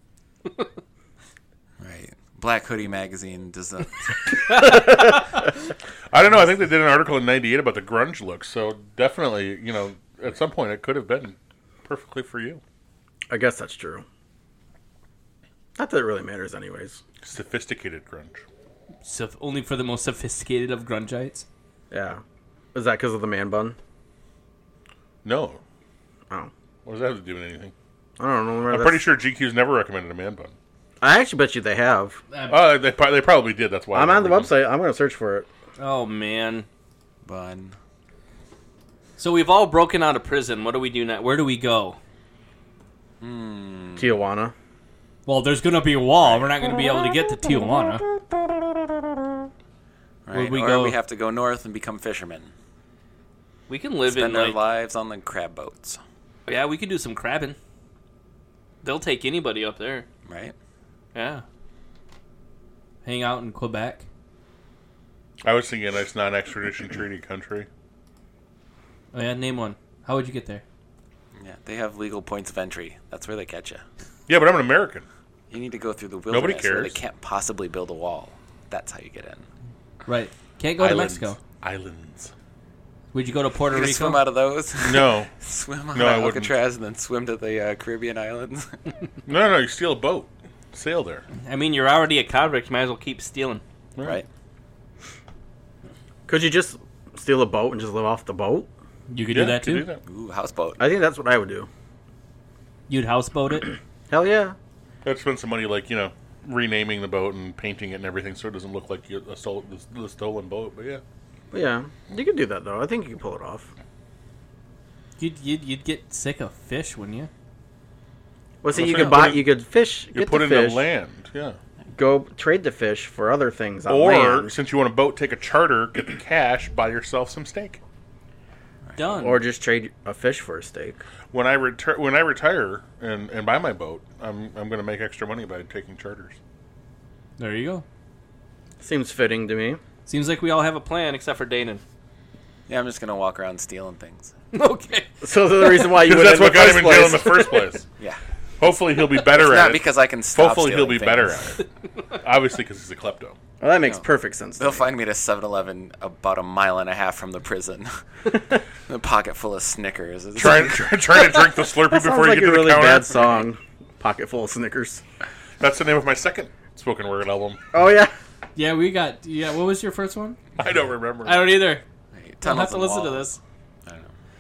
right. Black Hoodie magazine does not. I don't know. I think they did an article in '98 about the grunge look. So definitely, you know, at some point it could have been perfectly for you. I guess that's true. Not that it really matters, anyways. Sophisticated grunge. So only for the most sophisticated of grungites. Yeah. Is that because of the man bun? No, Oh, what does that have to do with anything? I don't know. I'm pretty sure GQ's never recommended a man bun. I actually bet you they have. Oh, they, pro- they probably did. That's why I'm I on the remember. website. I'm gonna search for it. Oh man. Bun. So we've all broken out of prison. What do we do now? Where do we go? Hmm. Tijuana. Well, there's gonna be a wall. We're not gonna be able to get to Tijuana. Right. we or go? we have to go north and become fishermen. We can live in Spend our like, lives on the crab boats. yeah, we can do some crabbing. They'll take anybody up there. Right. Yeah. Hang out in Quebec. I was thinking a nice non-extradition treaty country. Oh yeah, name one. How would you get there? Yeah. They have legal points of entry. That's where they catch you. Yeah, but I'm an American. You need to go through the wilderness where they cares. can't possibly build a wall. That's how you get in. Right. Can't go Islands. to Mexico. Islands. Would you go to Puerto You gonna Rico? swim out of those? No, swim out No, I of wouldn't. Alcatraz and then swim to the uh, Caribbean islands. no, no. You steal a boat, sail there. I mean, you're already a convict. Might as well keep stealing. right. Could you just steal a boat and just live off the boat? You could Yeah, do that could too. that. Ooh, houseboat. I think that's what I would do. You'd houseboat it. Hell yeah. I'd spend some money, like you know, renaming the boat and painting it and everything, so it doesn't look like you- a, stole, a stolen boat. But yeah, But yeah, you could do that though. I think you can pull it off. You'd, you'd you'd get sick of fish, wouldn't you? Well, see, Well, you so could you buy, put it- you could fish, you get put the it in fish, land. Yeah, go trade the fish for other things on or land, since you want a boat, take a charter, get the cash, buy yourself some steak. Done. or just trade a fish for a steak. When I retire, when I retire and, and buy my boat, I'm I'm going to make extra money by taking charters. there you go. Seems fitting to me. Seems like we all have a plan except for Danon. Yeah, I'm just gonna walk around stealing things. Okay. So the reason why you Because would that's in what the first got him in jail place. in the first place. Yeah. Hopefully, he'll be better Not at it. because I can stop. Hopefully, he'll be stealing better things. at it. Obviously, because he's a klepto. Well, that makes perfect sense. to They'll me. find me at a 7-Eleven about a mile and a half from the prison. a pocket full of Snickers. It's- Trying try, trying to drink the Slurpee Sounds before like you get a to the really counter. bad song. Pocket full of Snickers. That's the name of my second spoken word album. Oh yeah, Yeah, we got. Yeah, what was your first one? I don't remember. I don't either. Right, I'll tunnels have to and listen to walls. this.